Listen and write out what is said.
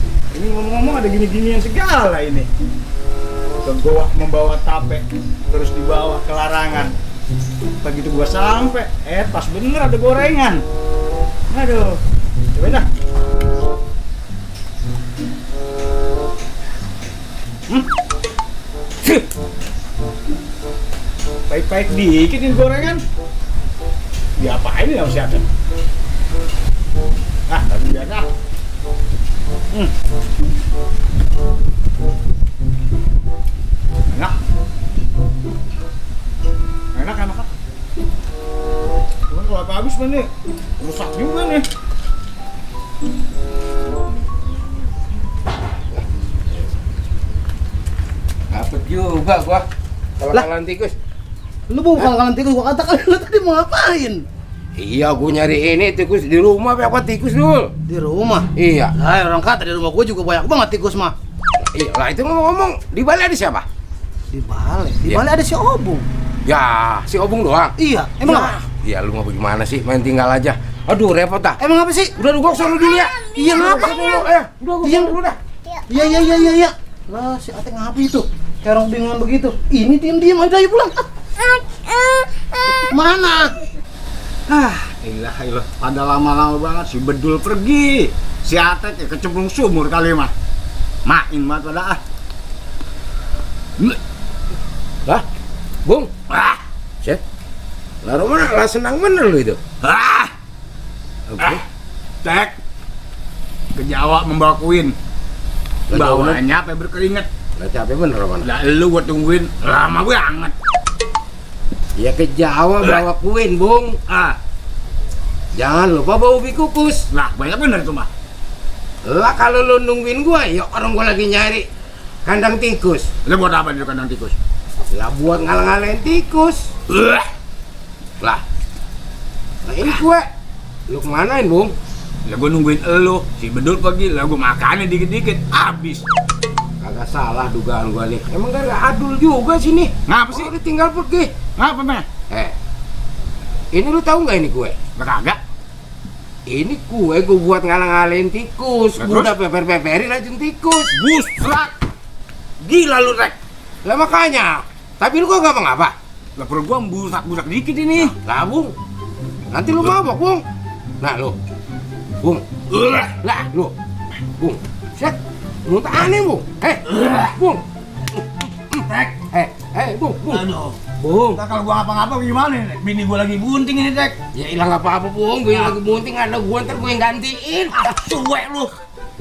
ini ngomong-ngomong ada gini-ginian segala ini. Kegoa membawa tape, terus dibawa ke larangan. Begitu gua sampai, eh pas bener ada gorengan. Aduh, cobain dah. Hmm? Baik-baik dikit ini gorengan. Diapain ya si Aten? Ah, tapi biasa. Hmm. Enak. Enak, enak. Cuman kalau habis nih, rusak juga nih. Dapat juga gua. Kalau tikus. lu bukan kalian tikus gua katakan lu tadi mau ngapain Iya, gua nyari ini tikus di rumah apa tikus dulu? di rumah Iya. lah orang kata di rumah gua juga banyak banget tikus mah Iya lah itu ngomong-ngomong di Bali ada siapa? Di Bali. Di Iya. Bali ada si Obung. Ya si Obung doang. Iya, emang ya. apa? Ya lu mau bagaimana sih main tinggal aja. Aduh repot dah. Emang apa sih? Udah lu gua ke sana dulu ya. Iya, ngapa? Dulu, eh. Udah gua Iya. dulu dah. Iya iya iya iya iya. Lah si Ate ngapa itu? Kayak orang bingung begitu. Ini diam-diam aja ayo pulang. Ah. Mana? Ah, ilah ilah. Pada lama-lama banget si Bedul pergi. Si Atek ya kecemplung sumur kali mah. Main banget pada ah. Lah, Bung. Ah, Set. Lah mana lah senang bener lu itu. ah, Oke. ah. Tek. Ke Jawa membawa kuin. Bawanya apa berkeringat. Lah capek bener mana? Lah lu gua tungguin lama banget. Ya ke Jawa bawa kuin, Bung. Ah, Jangan lupa bawa ubi kukus. lah banyak bener tuh mah. Lah kalau lu nungguin gua, ya orang gua lagi nyari kandang tikus. Lu buat apa di kandang tikus? Lah buat ngalang-ngalain tikus. Lah, Lah. Nah ini kue. Lu kemanain, Bung? lah gua nungguin elu. Si Bedul pergi, lah gua makannya dikit-dikit. Habis. Kagak salah dugaan gua nih. Emang gak adul juga sini. Ngapa sih? Dia tinggal pergi. Ngapa meh? Eh. Ini lu tahu nggak ini kue? Lah kagak. Ini kue gua buat ngalang-ngalain tikus. Terus? udah peper-peperin racun tikus. Busrak. Gila lu, Rek. Lah makanya. Tapi lu kok gak apa-apa? Lah perut gua busak-busak dikit ini. Lah, Bung. Nanti lu mabok, Bung. Nah, lu. Bung. Lah, lu. Bung. Set. Lu tak aneh, Bung. Eh, Bung. Tek. Eh, eh, Bung, Bung. Aduh. Bung. Ntar kalau gua ngapa-ngapa gimana nih? Bini gua lagi bunting ini, Tek. Ya hilang apa-apa, Bung. Gue lagi bunting ada gua ntar gue yang gantiin. Cuek lu.